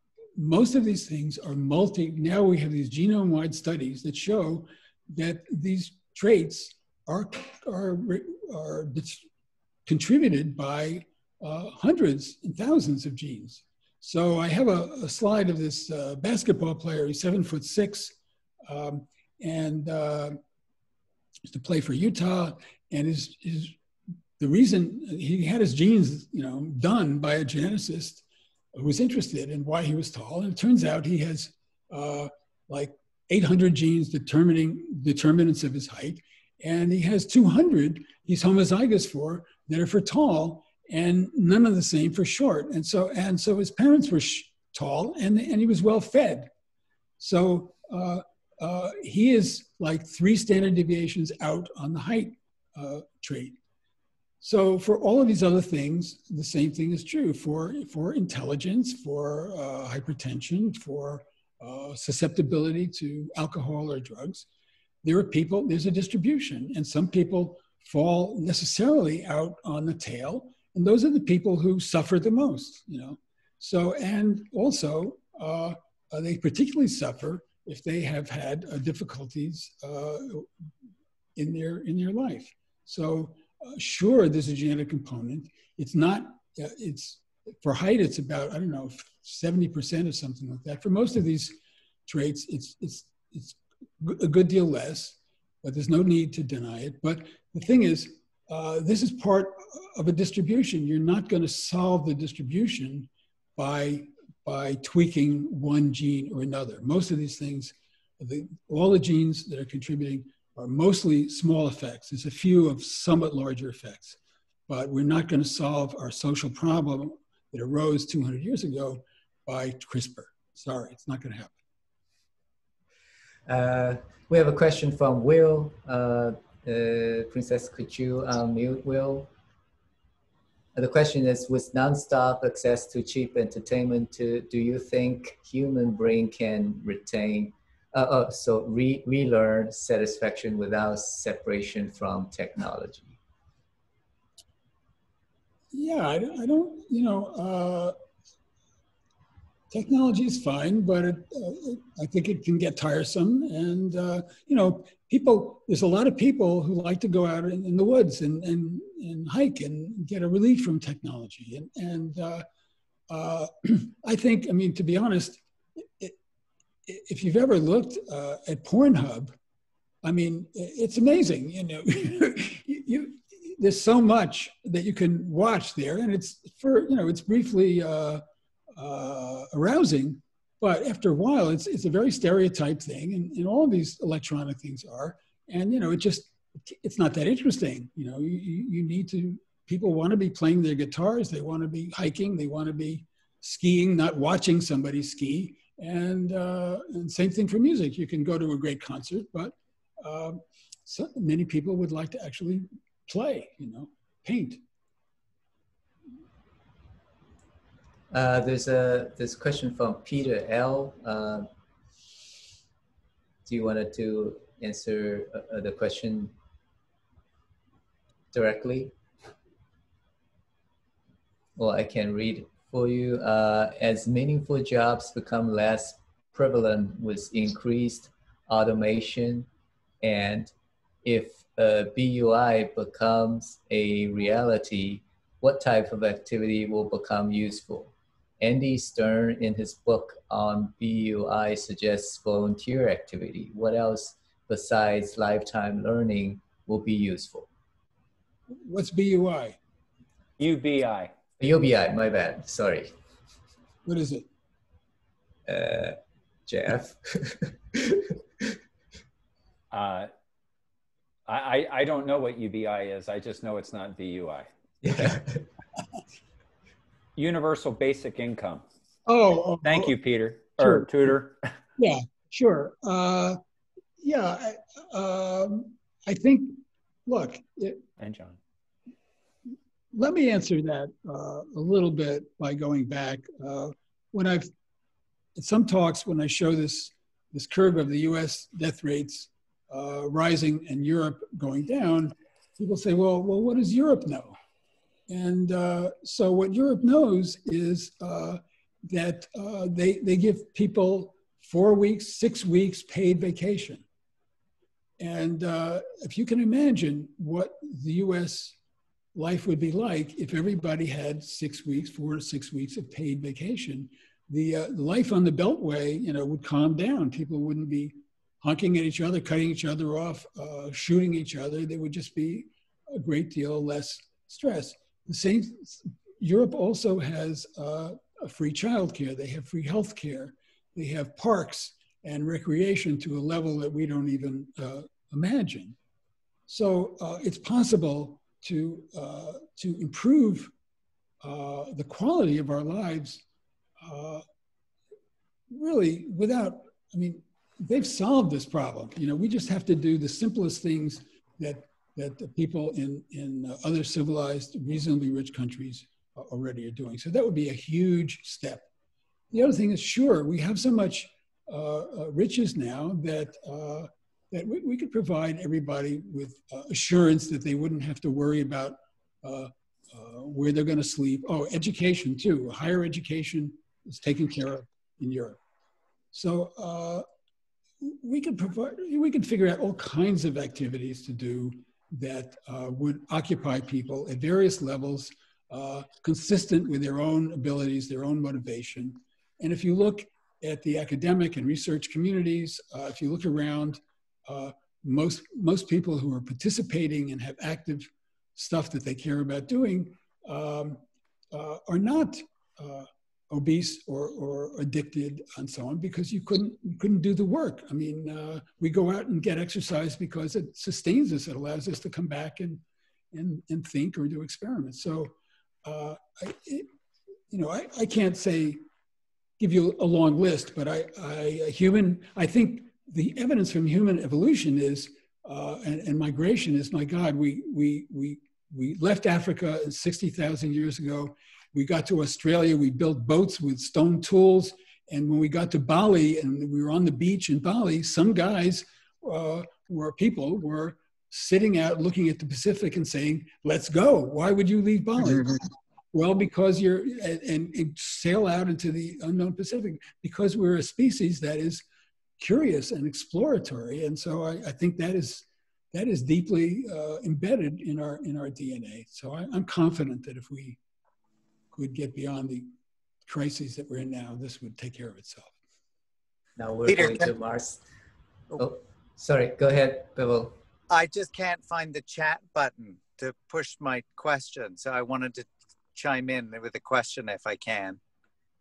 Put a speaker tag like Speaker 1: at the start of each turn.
Speaker 1: most of these things are multi, now we have these genome-wide studies that show that these traits are, are, are contributed by uh, hundreds and thousands of genes. So I have a, a slide of this uh, basketball player. He's seven foot six, um, and uh, to play for Utah. And his, his the reason he had his genes, you know, done by a geneticist who was interested in why he was tall. And it turns out he has uh, like 800 genes determining determinants of his height, and he has 200 he's homozygous for that are for tall and none of the same for short. And so, and so his parents were sh- tall and, and he was well fed. So uh, uh, he is like three standard deviations out on the height uh, trait. So for all of these other things, the same thing is true for, for intelligence, for uh, hypertension, for uh, susceptibility to alcohol or drugs. There are people, there's a distribution, and some people fall necessarily out on the tail and those are the people who suffer the most you know so and also uh, they particularly suffer if they have had uh, difficulties uh, in their in their life so uh, sure there's a genetic component it's not uh, it's for height it's about i don't know 70% or something like that for most of these traits it's it's it's a good deal less but there's no need to deny it but the thing is uh, this is part of a distribution. You're not going to solve the distribution by, by tweaking one gene or another. Most of these things, the, all the genes that are contributing are mostly small effects. There's a few of somewhat larger effects, but we're not going to solve our social problem that arose 200 years ago by CRISPR. Sorry, it's not going to happen.
Speaker 2: Uh, we have a question from Will. Uh, uh, Princess, could you unmute Will? The question is, with nonstop access to cheap entertainment, to, do you think human brain can retain, uh, uh, so re relearn satisfaction without separation from technology?
Speaker 1: Yeah, I, I don't, you know, uh, technology is fine, but it, uh, I think it can get tiresome. And, uh, you know, people, there's a lot of people who like to go out in, in the woods and, and, and hike and get a relief from technology. And, and uh, I think, I mean, to be honest, it, if you've ever looked uh, at Pornhub, I mean, it's amazing. You know, you, you, there's so much that you can watch there, and it's for you know, it's briefly uh, uh, arousing, but after a while, it's it's a very stereotyped thing, and, and all these electronic things are. And you know, it just it's not that interesting. You know, you you need to people want to be playing their guitars, they want to be hiking, they want to be skiing, not watching somebody ski. And uh, and same thing for music. You can go to a great concert, but uh, so many people would like to actually play. You know, paint.
Speaker 2: Uh, there's a this question from Peter L. Uh, do you want to answer uh, the question directly? Well, I can read for you. Uh, as meaningful jobs become less prevalent with increased automation, and if uh, BUI becomes a reality, what type of activity will become useful? Andy Stern, in his book on BUI, suggests volunteer activity. What else besides lifetime learning will be useful?
Speaker 1: What's BUI?
Speaker 3: UBI.
Speaker 2: UBI, my bad. Sorry.
Speaker 1: What is it?
Speaker 2: Uh, Jeff.
Speaker 3: Uh, I, I, I don't know what UBI is. I just know it's not VUI.
Speaker 2: yeah.
Speaker 3: Universal basic income.
Speaker 1: Oh, oh,
Speaker 3: Thank
Speaker 1: oh,
Speaker 3: you, Peter
Speaker 1: Sure.
Speaker 3: or Tutor.
Speaker 1: Yeah, sure. Uh, yeah, I, um, I think. Look, it,
Speaker 3: And John.
Speaker 1: Let me answer that uh, a little bit by going back. Uh, when I've in some talks, when I show this this curve of the U.S. death rates uh, rising and Europe going down, people say, "Well, well, what does Europe know?" And uh, so, what Europe knows is uh, that uh, they they give people four weeks, six weeks paid vacation. And if you can imagine what the U.S life would be like if everybody had six weeks, four to six weeks of paid vacation. The uh, life on the Beltway, you know, would calm down. People wouldn't be honking at each other, cutting each other off, uh, shooting each other. There would just be a great deal less stress. The same. Europe also has uh, a free childcare. They have free health care. They have parks and recreation to a level that we don't even uh, imagine. So uh, it's possible to uh, to improve uh, the quality of our lives uh, really without i mean they've solved this problem. You know we just have to do the simplest things that that the people in in other civilized reasonably rich countries already are doing. So that would be a huge step. The other thing is sure we have so much uh, uh, riches now that uh, that we, we could provide everybody with uh, assurance that they wouldn't have to worry about uh, uh, where they're going to sleep. Oh, education too. Higher education is taken care of in Europe. So uh, we could provide, we could figure out all kinds of activities to do that uh, would occupy people at various levels, uh, consistent with their own abilities, their own motivation. And if you look at the academic and research communities, if you look around, uh, most most people who are participating and have active stuff that they care about doing um, uh, are not uh, obese or, or addicted and so on because you couldn't you couldn't do the work. I mean, uh, we go out and get exercise because it sustains us. It allows us to come back and and, and think or do experiments. So, uh, I, it, you know, I, I can't say give you a long list, but I, I a human I think the evidence from human evolution is uh, and, and, migration is my God. We we we we left Africa 60,000 years ago. We got to Australia. We built boats with stone tools. And when we got to Bali and we were on the beach in Bali, some guys uh, were people were sitting out looking at the Pacific and saying, "Let's go." Why would you leave Bali? Mm-hmm. Well, because you're and, and, and sail out into the unknown Pacific because we're a species that is curious and exploratory. And so I, I think that is that is deeply uh, embedded in our in our DNA. So I, am confident that if we could get beyond the crises that we're in now, this would take care of itself.
Speaker 2: Now we're Peter, going to Mars. Oh, sorry. Go ahead, Bill.
Speaker 4: I just can't find the chat button to push my question, so I wanted to chime in with a question if I can.